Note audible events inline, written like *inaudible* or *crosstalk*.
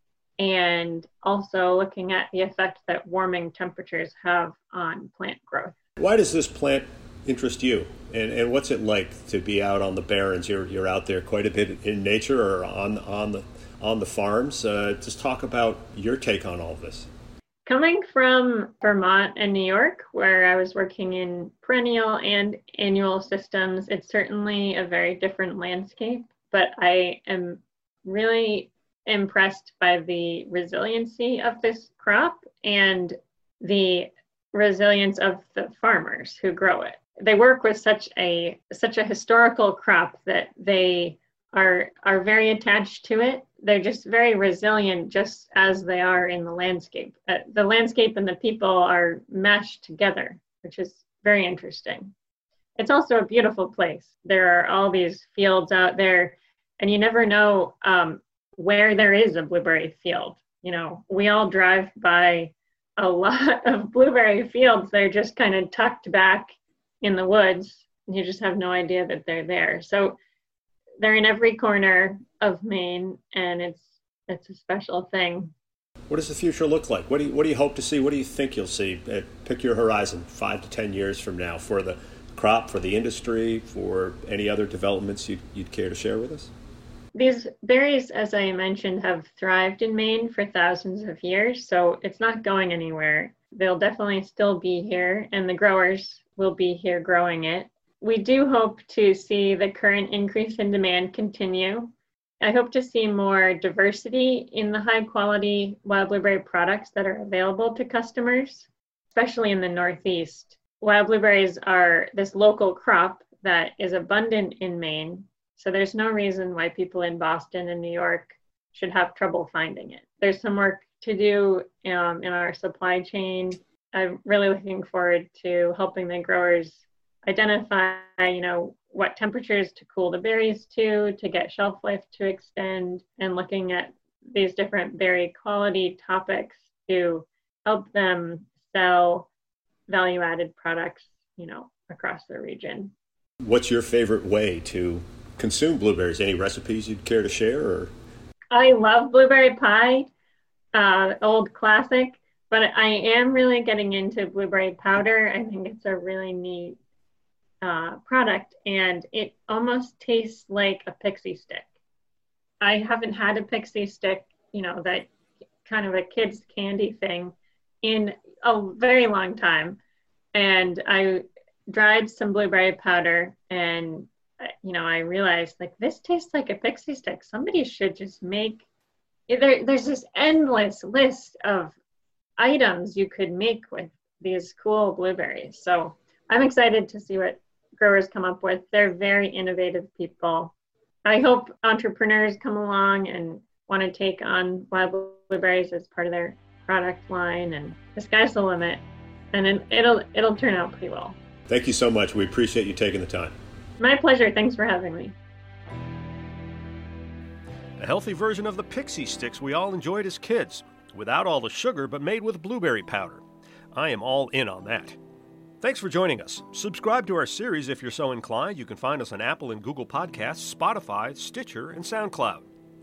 and also looking at the effect that warming temperatures have on plant growth. Why does this plant interest you? And, and what's it like to be out on the barrens? You're, you're out there quite a bit in nature or on, on, the, on the farms. Uh, just talk about your take on all this. Coming from Vermont and New York, where I was working in perennial and annual systems, it's certainly a very different landscape, but I am really impressed by the resiliency of this crop and the resilience of the farmers who grow it. They work with such a such a historical crop that they are are very attached to it. They're just very resilient, just as they are in the landscape. Uh, the landscape and the people are meshed together, which is very interesting. It's also a beautiful place. There are all these fields out there, and you never know um, where there is a blueberry field. You know, we all drive by a lot *laughs* of blueberry fields. They're just kind of tucked back in the woods. You just have no idea that they're there. So they're in every corner of Maine, and it's it's a special thing. What does the future look like? What do you, what do you hope to see? What do you think you'll see? Uh, pick your horizon, five to ten years from now, for the crop, for the industry, for any other developments you'd, you'd care to share with us. These berries, as I mentioned, have thrived in Maine for thousands of years, so it's not going anywhere. They'll definitely still be here, and the growers will be here growing it. We do hope to see the current increase in demand continue. I hope to see more diversity in the high quality wild blueberry products that are available to customers, especially in the Northeast. Wild blueberries are this local crop that is abundant in Maine, so there's no reason why people in Boston and New York should have trouble finding it. There's some work to do um, in our supply chain. I'm really looking forward to helping the growers identify, you know, what temperatures to cool the berries to, to get shelf life to extend, and looking at these different berry quality topics to help them sell value added products, you know, across the region. What's your favorite way to consume blueberries? Any recipes you'd care to share? Or I love blueberry pie, uh, old classic, but I am really getting into blueberry powder. I think it's a really neat uh, product, and it almost tastes like a pixie stick. I haven't had a pixie stick, you know, that kind of a kid's candy thing in a very long time. And I dried some blueberry powder and you know, I realized like this tastes like a pixie stick. Somebody should just make there, there's this endless list of items you could make with these cool blueberries. So I'm excited to see what growers come up with. They're very innovative people. I hope entrepreneurs come along and want to take on wild blueberries as part of their product line and the sky's the limit and it'll it'll turn out pretty well. Thank you so much. We appreciate you taking the time. My pleasure. Thanks for having me. A healthy version of the pixie sticks we all enjoyed as kids, without all the sugar but made with blueberry powder. I am all in on that. Thanks for joining us. Subscribe to our series if you're so inclined. You can find us on Apple and Google Podcasts, Spotify, Stitcher, and SoundCloud.